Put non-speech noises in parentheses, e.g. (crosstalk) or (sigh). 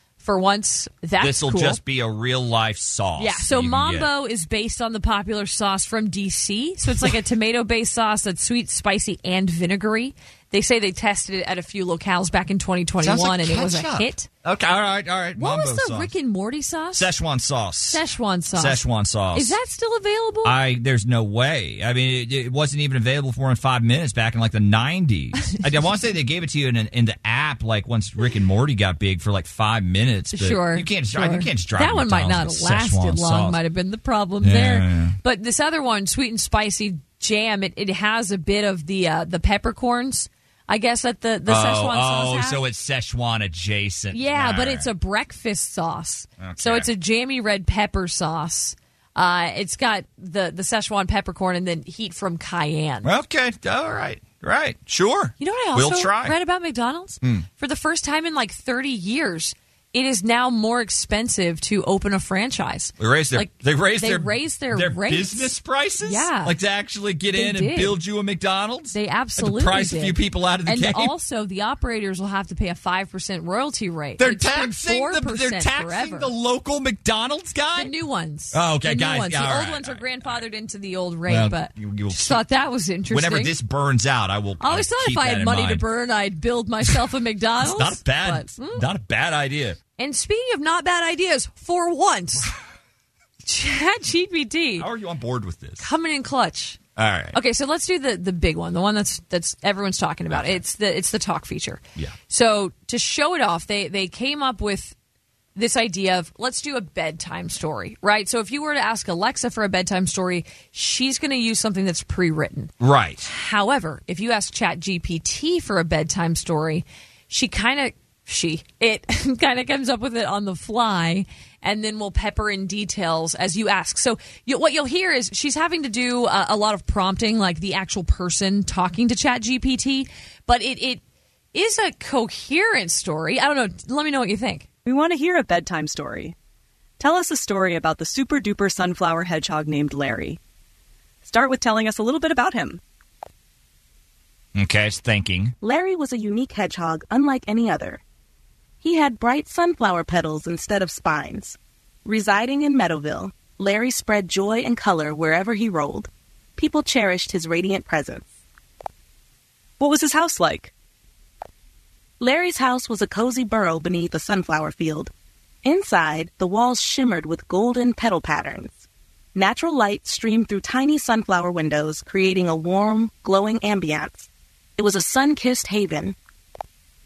for once, that's This will cool. just be a real life sauce. Yeah, so you can get. Mambo is based on the popular sauce from DC. So (laughs) it's like a tomato based sauce that's sweet, spicy, and vinegary. They say they tested it at a few locales back in 2021 Sounds like and it was a ketchup. hit. Okay, all right, all right. What Mambo was the sauce. Rick and Morty sauce? Szechuan sauce? Szechuan sauce. Szechuan sauce. Is that still available? I there's no way. I mean, it, it wasn't even available for in five minutes back in like the (laughs) '90s. I, want to say they gave it to you in, an- in the app, like once Rick and Morty got big for like five minutes. But sure. you can't. sure. You can't just drive. That one might not have McDonald's with lasted long. Szechuan sauce. Might have been the problem Yeah, there. yeah, yeah. But this other one, sweet and spicy jam, it, it has a bit of the uh, the peppercorns. I guess that the the oh, Szechuan sauce. oh, has. so it's Szechuan adjacent. Yeah, but Nah. it's a breakfast sauce. So Okay. it's a jammy red pepper sauce. Uh, it's got the the Szechuan peppercorn and then heat from cayenne. okay. All right, right, sure. You know what I also we'll try. read about McDonald's? Hmm. For the first time in like 30 years, it is now more expensive to open a franchise. They raised their- they raised they their- raised their, their rates. business prices? Yeah. Like to actually get They in did. and build you a McDonald's? They absolutely price a did. few people out of the and game? also, the operators will have to pay a five percent royalty rate. They're It's been taxing the- they're 4% taxing forever. the local McDonald's guy. The new ones. Oh, okay, the new guys, Ones. yeah, the all old right, ones are grandfathered into the old rate, Well, but you- you'll just see. thought that was interesting. Whenever this burns out, I will. I always I'll thought if keep I that had in money to mind. burn, I'd build (laughs) myself a McDonald's. It's not a bad. but, mm. Not a bad idea. And speaking of not bad ideas, for (laughs) once, ChatGPT How are you on board with this? coming in clutch. All right. Okay, so let's do the the big one, the one that's that's everyone's talking about. It's the it's the talk feature. Yeah. So to show it off, they they came up with this idea of let's do a bedtime story, right? So if you were to ask Alexa for a bedtime story, she's going to use something that's pre-written. Right. However, if you ask ChatGPT for a bedtime story, she kind of she it (laughs) kind of comes up with it on the fly and then we'll pepper in details as you ask. So you, what you'll hear is she's having to do uh, a lot of prompting like the actual person talking to ChatGPT, but it it is a coherent story. I don't know, let me know what you think. We want to hear a bedtime story. Tell us a story about the super duper sunflower hedgehog named Larry. Start with telling us a little bit about him. Okay, it's thinking. (laughs) Larry was a unique hedgehog unlike any other. He had bright sunflower petals instead of spines. Residing in Meadowville, Larry spread joy and color wherever he rolled. People cherished his radiant presence. What was his house like? Larry's house was a cozy burrow beneath a sunflower field. Inside, the walls shimmered with golden petal patterns. Natural light streamed through tiny sunflower windows, creating a warm, glowing ambiance. It was a sun kissed haven.